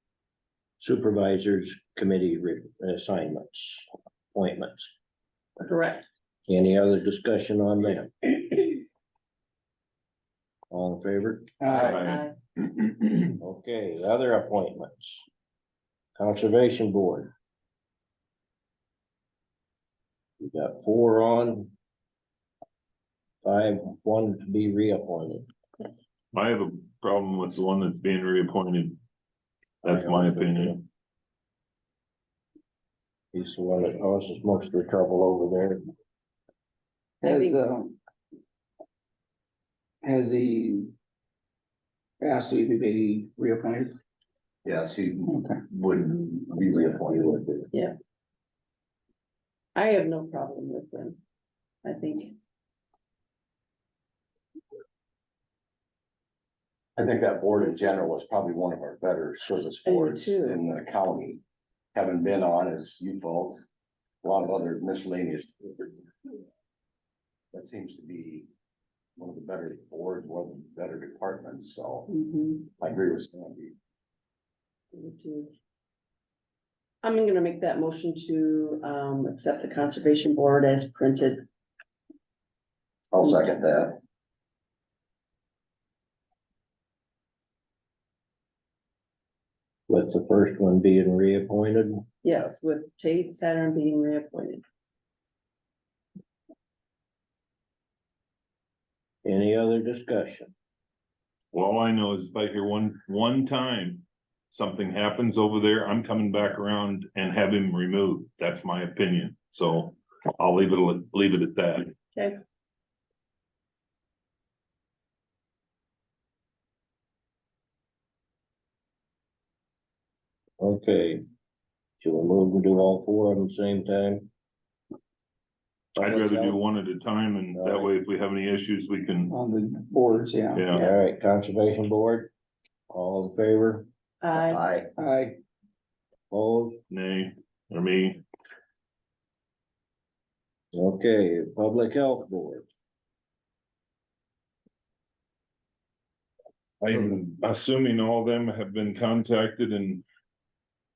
supervisors committee re- assignments, appointments. Correct. Any other discussion on that? All in favor? Aye. Okay, other appointments. Conservation Board. We got four on. Five, one to be reappointed. I have a problem with the one that's being reappointed. That's my opinion. He's the one that causes most of the trouble over there. I Has, think- um. Has he? Asked to be reappointed? Yes, he Okay. would be reappointed with it. I have no problem with them. I think, I think that board in general was probably one of our better service I do boards too. in the county. Having been on as you folks, a lot of other miscellaneous. That seems to be one of the better boards, one of the better departments, so mhm, I agree with Sandy. we do. I'm gonna make that motion to, um, accept the conservation board as printed. I'll second that. With the first one being reappointed, Yes, with Tate Saturn being reappointed. any other discussion? Well, All I know is if I hear one, one time something happens over there, I'm coming back around and have him removed. That's my opinion. So I'll leave it, leave it at that. Okay. Should we move and do all four of them same time? I'd rather do one at a time and that way if we have any issues, we can, On the boards, yeah. yeah. All right, Conservation Board, all in favor, I, Aye. I, opposed? Nay, or me, Okay, Public Health Board. I'm assuming all of them have been contacted and